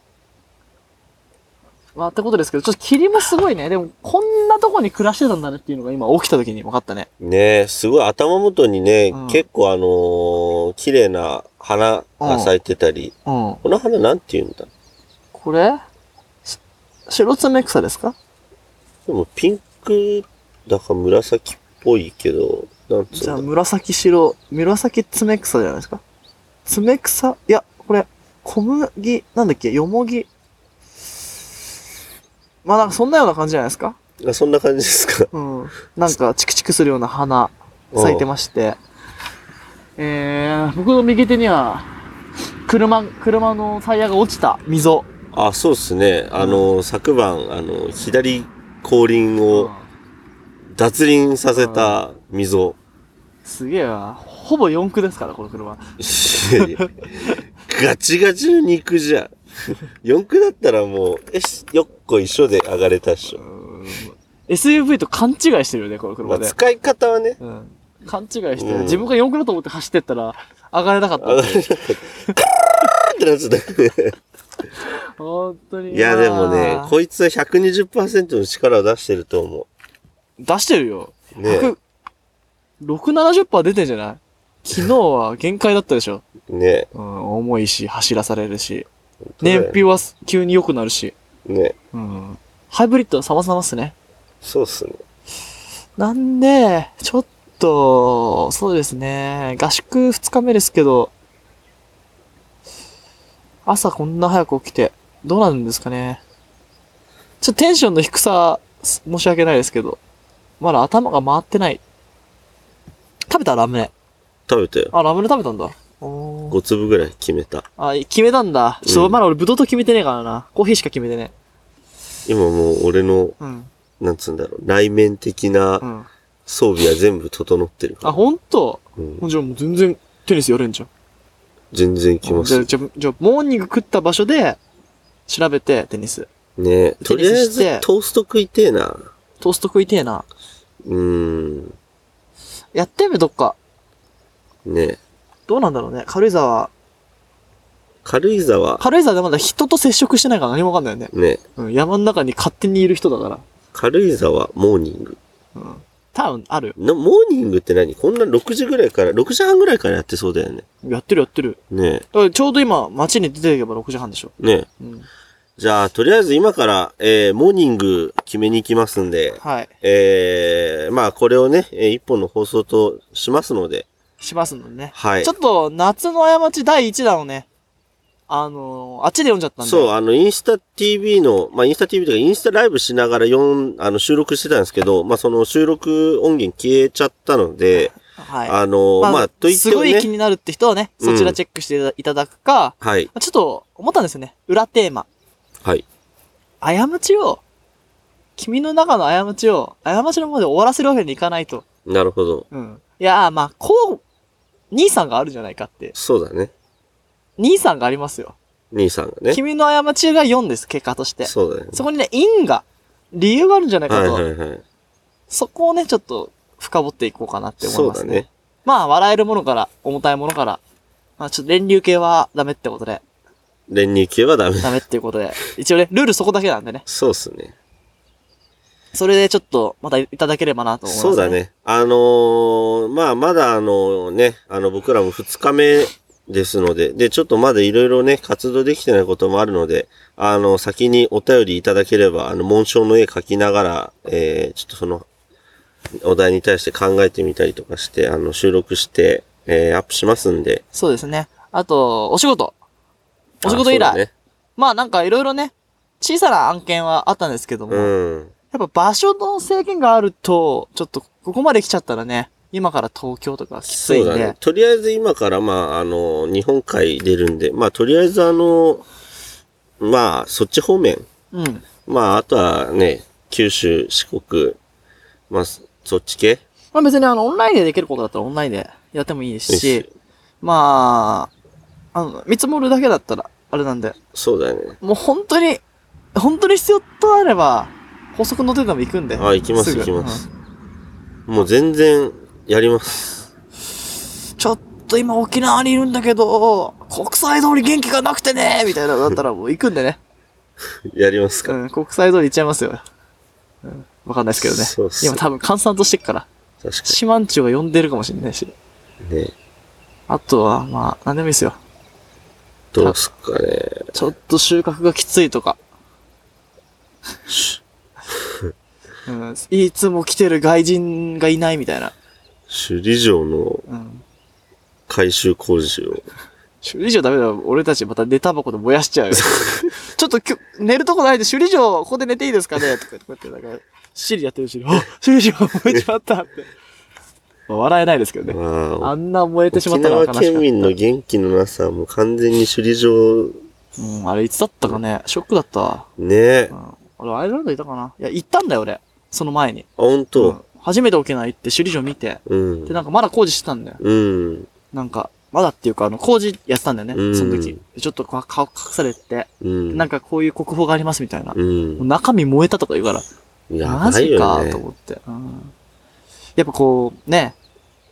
まあ、ってことですけど、ちょっと霧もすごいね。でも、こんなとこに暮らしてたんだねっていうのが今起きた時に分かったね。ねえ、すごい頭元にね、うん結構あのー綺麗な花が咲いてたり、うん。この花なんて言うんだこれし白爪草ですかでもピンクだか紫っぽいけど、なんつじゃあ、うんだ紫白、紫爪草じゃないですか爪草いや、これ、小麦、なんだっけよもぎ。まあ、なんかそんなような感じじゃないですかあそんな感じですか。うん。なんか、チクチクするような花、 咲いてまして。えー、僕の右手には、車、車のタイヤが落ちた溝。あ、そうですね。あの、昨晩、あの、左後輪うをん脱輪させた溝。 すげえわ。ほぼ四駆ですから、この車。いやいやガチガチの肉じ ゃん。四駆だったらもう、えし、よっこ一緒で上がれたっしょ。 SUV と勘違いしてるよね、このま車あ、で。使い方はね、うん。勘違いして、うん自分が四駆だと思って走ってったら、上がれなかった上が れなかった。カーってなって たね。本当に。いや、でもね、ここいつは120%の力を出してると思出してるよ。う。ね100 6、70%出てんじゃない昨日は限界だったでしょ。ねうん、重いし、走らされるし。だ燃よ費は急に良くなるし。ねうん。ハイブリッドは様々っすね。そうっすね。なんで、ちょっと、そうですね。合宿2日目ですけど、朝こんな早く起きて、どうなるんですかね。ちょっとテンションの低さ、す申し訳ないですけど、まだ頭が回ってない。食べたラムネ。食べたよ。あ、ラムネ食べたんだ。おー5粒ぐらい決めた。あ、決めたんだ。ちょっうとんまだ俺ブドウと決めてねえからな。コーヒーしか決めてね今もう俺の、え。うん。なんつうんだろう、内面的う。なん装備は全部整ってるあ、かほんとら。うん、じゃあもう全然テニスやれんじゃん。全然来まじゃあ、す。じゃあ、じゃあモーニング食った場所で、調べて、テニス。ねスとりあえしてずトースト食いてえな。トースト食いてえな。うーん。やってみるどっか。ねどうなんだろうね。軽井沢、軽井沢、軽井沢でまだ人と接触してないから何もわかんないよね。ねうん、山の中に勝手にいる人だから。軽井沢モーニング。うん。多分あるよ。のモーニングって何こんな6時ぐらいから、6時半ぐらいからやってそうだよね。やってるやってる。ねだからちょうど今、街に出ていけば6時半でしょ。え。ねえ。うん。じゃあ、とりあえず今から、えー、モーニング決めに行きますんで、はい。えー、まあこれをね、えー一本の放送としますので、しますのでね。はいちょ。っと、夏の過ち第1弾をね、あのー、あっちで読んじゃったんで。そう、う。あの、インスタ TV の、まあ、インスタ TV というか、インスタライブしながら4、あの、収録してたんですけど、まあ、その収録音源消えちゃったので、はい。あの、まあ、と言ってすもごい気ね、になるって人はね、そちらチェックしていただくか、はい、ちょっと思ったんですよね。裏テーマ。はい、過ちを、君の中の過ちを、過ちのままで終わらせるわけにいかないと。なるほど。うん。いやー、まあ、こう、兄さんがあるじゃないかって。そうだね。兄さんがありますよ。兄さんがね。君の過ちが4です、結果として。そそうだね。こにね、因が、理由があるんじゃないかはいと。はいはい。そこをね、ちょっと深掘っていこうかなって思いそうまだすね。ね。まあ、笑えるものから、重たいものから、まあ、ちょっと連流系はダメってことで、練乳系はダメ。ダメっていうことで、一応ね、ルールそこだけなんでね、そうっすね。それでちょっと、またいただければなと思います、そうだ。ね。あのーまあ、まだあのね、あの、僕らも2日目ですので、で、ちょっとまだいろいろね、活動できてないこともあるので、あの、先にお便りいただければ、あの、紋章の絵描きながら、えー、ちょっとその、お題に対して考えてみたりとかして、あの、収録して、えー、アップしますんで。そうですね。あと、お仕事。お仕事あ以来。そうだね。まあ、なんかいろいろね、小さな案件はあったんですけども、うやん。っぱ場所の制限があると、ちょっと、ここまで来ちゃったらね、今から東京とかきついそうんで、だね。とりあえず今から、まあ、あの、日本海出るんで、まあ、とりあえずあの、まあ、そっち方面。うん。まあ、あとはね、九州、四国、まあ、そそっち系まあ別にあの、オンラインでできることだったらオンラインでやってもいいですですし、まあ、あの、見積もるだけだったら、あれなんで、そうだよね。もう本当に、本当に必要とあれば、法則の手でも行くんで。あ、行きます、ぐ行きます。。もう全然、やります。 うんちょっと今沖縄にいるんだけど、国際通り元気がなくてねみたいなのだったらもう行くんでね。やりますか。 うん、国際通り行っちゃいますよ。うん、わかんないですけどね。そうそう今多分閑散としてっから、確か四万中が呼んでるかもしれないし。にね。あとは、まあ、何でもいいですよ。どうすっかね。ちょっと収穫がきついとか。うん、いつも来てる外人がいないみたいな。首里城のうん。改修工事 を。首里城ダメだよ。俺たちまた寝タバコで燃やしちゃう よ。ちょっときょ寝るとこないで首里城ここで寝ていいですかねとかこうやってなんか、シリやってるし、 あ首里城燃えちまったって。まあ 笑えないですけどね。まああ、んな燃えてしま沖ったら悲し縄かった。県民の元気のなさはもう完全に首里城、うん、あれいつだったかね。ショックだったわ。ねう。ん。俺アイルランドいたかないや、行ったんだよ俺。その前に。あ、ほんうんと。初めて沖縄行って首里城見て。うんで、。なんかまだ工事してたんだよ。うん。なんか、まだっていうか、あの、工事やってたんだよね、うんその時。ちょっとこう顔隠されて、うん。なんかこういう国宝がありますみたいな。う。もうん中身燃えたとか言うから、やマばいジよかねと。思って、うん。やっぱこう、ね、